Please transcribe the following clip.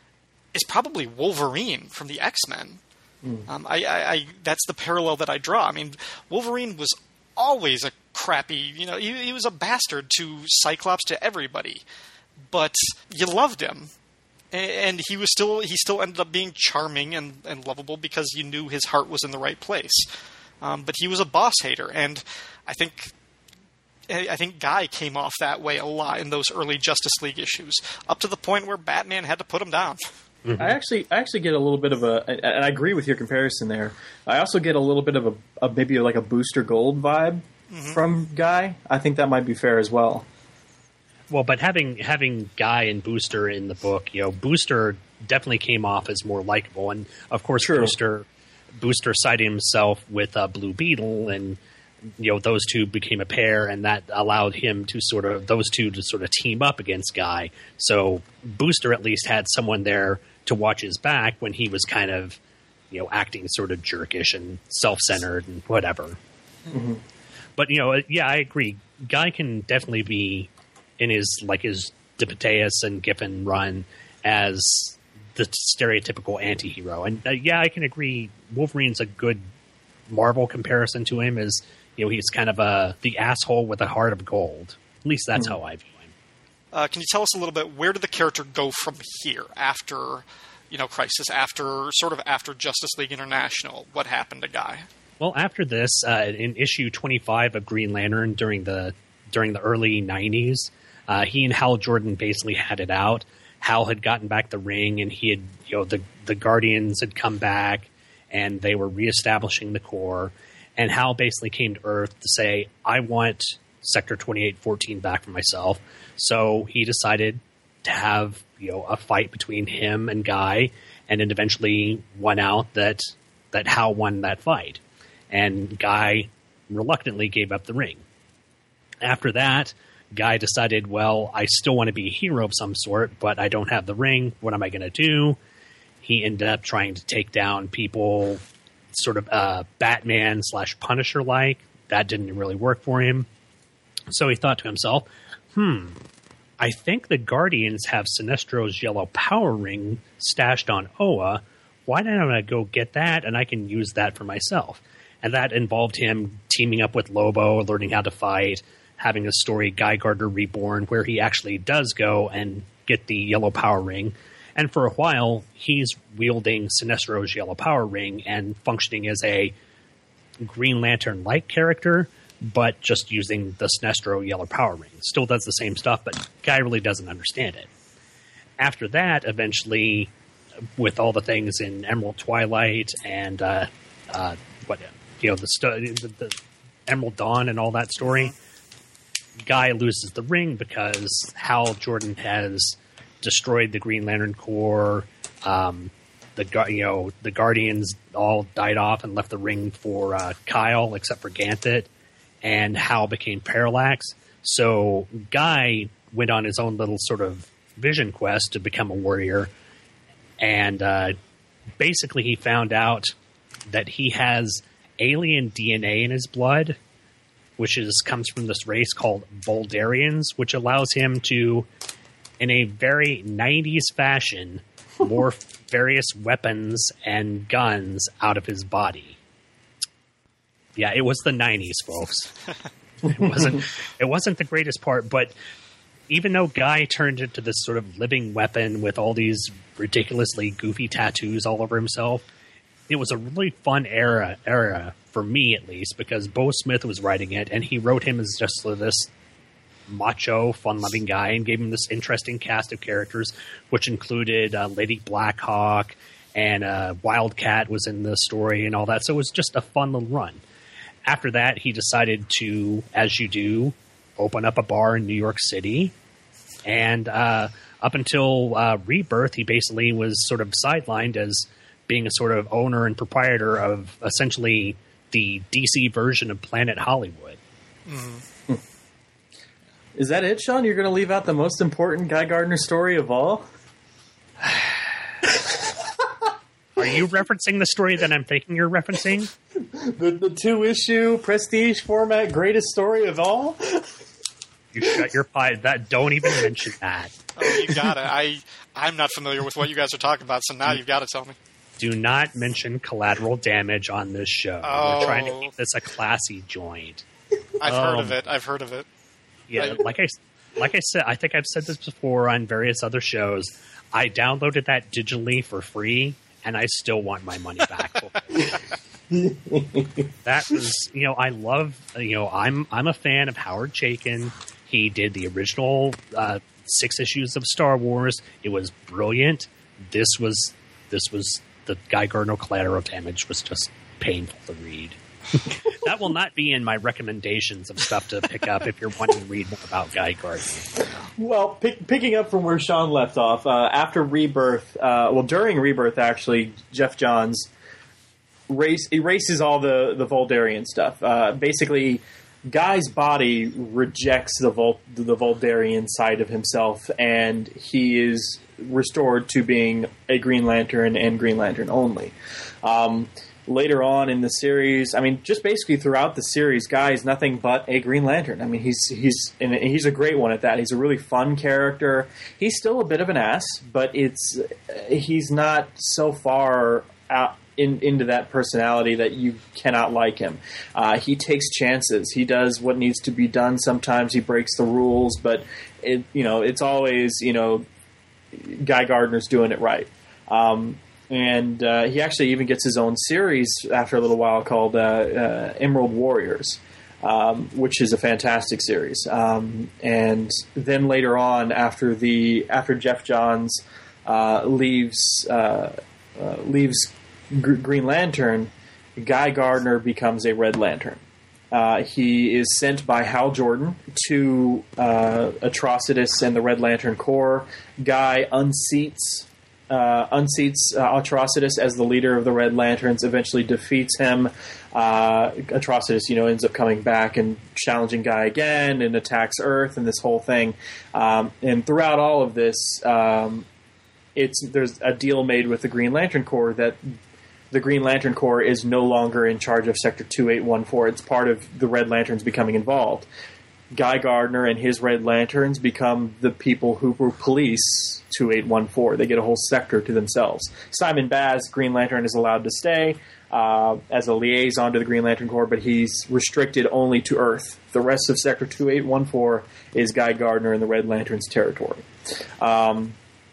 is probably Wolverine from the X Men. Mm. Um, I, I, I, that's the parallel that I draw. I mean, Wolverine was always a crappy, you know, he, he was a bastard to Cyclops to everybody, but you loved him and he was still he still ended up being charming and, and lovable because you knew his heart was in the right place. Um, but he was a boss hater, and I think I think Guy came off that way a lot in those early Justice League issues, up to the point where Batman had to put him down. Mm-hmm. I actually, I actually get a little bit of a, and I agree with your comparison there. I also get a little bit of a, a maybe like a Booster Gold vibe mm-hmm. from Guy. I think that might be fair as well. Well, but having having Guy and Booster in the book, you know, Booster definitely came off as more likable, and of course, True. Booster Booster sided himself with uh, Blue Beetle, and you know those two became a pair, and that allowed him to sort of those two to sort of team up against Guy. So Booster at least had someone there to watch his back when he was kind of you know acting sort of jerkish and self centered and whatever. Mm-hmm. But you know, yeah, I agree. Guy can definitely be in his like his DeMatteis and Giffen run as the stereotypical anti-hero. And uh, yeah, I can agree. Wolverine's a good Marvel comparison to him. Is you know he's kind of a the asshole with a heart of gold. At least that's mm-hmm. how I view him. Uh, can you tell us a little bit where did the character go from here after you know Crisis? After sort of after Justice League International, what happened to Guy? Well, after this, uh, in issue twenty five of Green Lantern during the during the early nineties, uh, he and Hal Jordan basically had it out. Hal had gotten back the ring, and he had, you know, the the Guardians had come back, and they were reestablishing the Corps. And Hal basically came to Earth to say, "I want Sector twenty eight fourteen back for myself." So he decided to have you know a fight between him and Guy, and it eventually won out that that Hal won that fight, and Guy reluctantly gave up the ring. After that, Guy decided, well, I still want to be a hero of some sort, but I don't have the ring. What am I going to do? He ended up trying to take down people, sort of uh, Batman slash Punisher like. That didn't really work for him. So he thought to himself, hmm, I think the Guardians have Sinestro's yellow power ring stashed on Oa. Why don't I go get that and I can use that for myself? And that involved him teaming up with Lobo, learning how to fight, having a story, Guy Gardner Reborn, where he actually does go and get the yellow power ring. And for a while, he's wielding Sinestro's yellow power ring and functioning as a Green Lantern like character, but just using the Sinestro yellow power ring. Still does the same stuff, but Guy really doesn't understand it. After that, eventually, with all the things in Emerald Twilight and uh, uh, what you know the, the, the Emerald Dawn and all that story, Guy loses the ring because Hal Jordan has destroyed the Green Lantern Corps. Um, the you know the Guardians all died off and left the ring for uh, Kyle, except for Ganthet, and Hal became Parallax. So Guy went on his own little sort of vision quest to become a warrior, and uh, basically he found out that he has alien DNA in his blood, which is comes from this race called Vuldarians, which allows him to, in a very '90s fashion, morph various weapons and guns out of his body. Yeah, it was the '90s, folks. it wasn't. It wasn't the greatest part, but even though Guy turned into this sort of living weapon with all these ridiculously goofy tattoos all over himself, it was a really fun era era for me at least because Beau Smith was writing it and he wrote him as just this macho, fun-loving guy and gave him this interesting cast of characters, which included uh, Lady Blackhawk and uh, Wildcat was in the story and all that. So it was just a fun little run. After that, he decided to, as you do, open up a bar in New York City, and uh, up until uh, Rebirth, he basically was sort of sidelined as being a sort of owner and proprietor of essentially the DC version of Planet Hollywood. Mm-hmm. Is that it, Sean? You're going to leave out the most important Guy Gardner story of all? Are you referencing the story that I'm thinking you're referencing? The, the two issue prestige format greatest story of all? You shut your pie. That don't even mention that. Oh, you got it. I I'm not familiar with what you guys are talking about, so now you've got to tell me. Do not mention collateral damage on this show. Oh. We're trying to keep this a classy joint. I've heard of Um, it. I've heard of it. Yeah, like I like I said, I think I've said this before on various other shows. I downloaded that digitally for free, and I still want my money back. that was, you know, I love, you know, I'm I'm a fan of Howard Chaykin. He did the original uh, six issues of Star Wars. It was brilliant. This was this was the Guy Gardner collateral damage was just painful to read. that will not be in my recommendations of stuff to pick up if you're wanting to read more about Guy Gardner. Well, pick, picking up from where Sean left off, uh, after Rebirth, uh, well, during Rebirth, actually, Geoff Johns race erases all the the Vuldarian stuff. Uh, basically, Guy's body rejects the Vol- the Vuldarian side of himself, and he is restored to being a Green Lantern and Green Lantern only. Um, later on in the series, I mean, just basically throughout the series, Guy is nothing but a Green Lantern. I mean, he's he's and he's a great one at that. He's a really fun character. He's still a bit of an ass, but it's he's not so far out. In, into that personality that you cannot like him. Uh, he takes chances. He does what needs to be done. Sometimes he breaks the rules, but it, you know it's always you know Guy Gardner's doing it right. Um, and uh, he actually even gets his own series after a little while called uh, uh, Emerald Warriors, um, which is a fantastic series. Um, and then later on, after the after Geoff Johns uh, leaves uh, uh, leaves Gr- Green Lantern, Guy Gardner becomes a Red Lantern. Uh, he is sent by Hal Jordan to uh, Atrocitus and the Red Lantern Corps. Guy unseats uh, unseats uh, Atrocitus as the leader of the Red Lanterns, eventually defeats him. Uh, Atrocitus, you know, ends up coming back and challenging Guy again and attacks Earth and this whole thing. Um, and throughout all of this, um, it's there's a deal made with the Green Lantern Corps that the Green Lantern Corps is no longer in charge of Sector 2814. It's part of the Red Lanterns becoming involved. Guy Gardner and his Red Lanterns become the people who police 2814. They get a whole sector to themselves. Simon Baz, Green Lantern, is allowed to stay uh, as a liaison to the Green Lantern Corps, but he's restricted only to Earth. The rest of Sector 2814 is Guy Gardner and the Red Lanterns' territory. Um,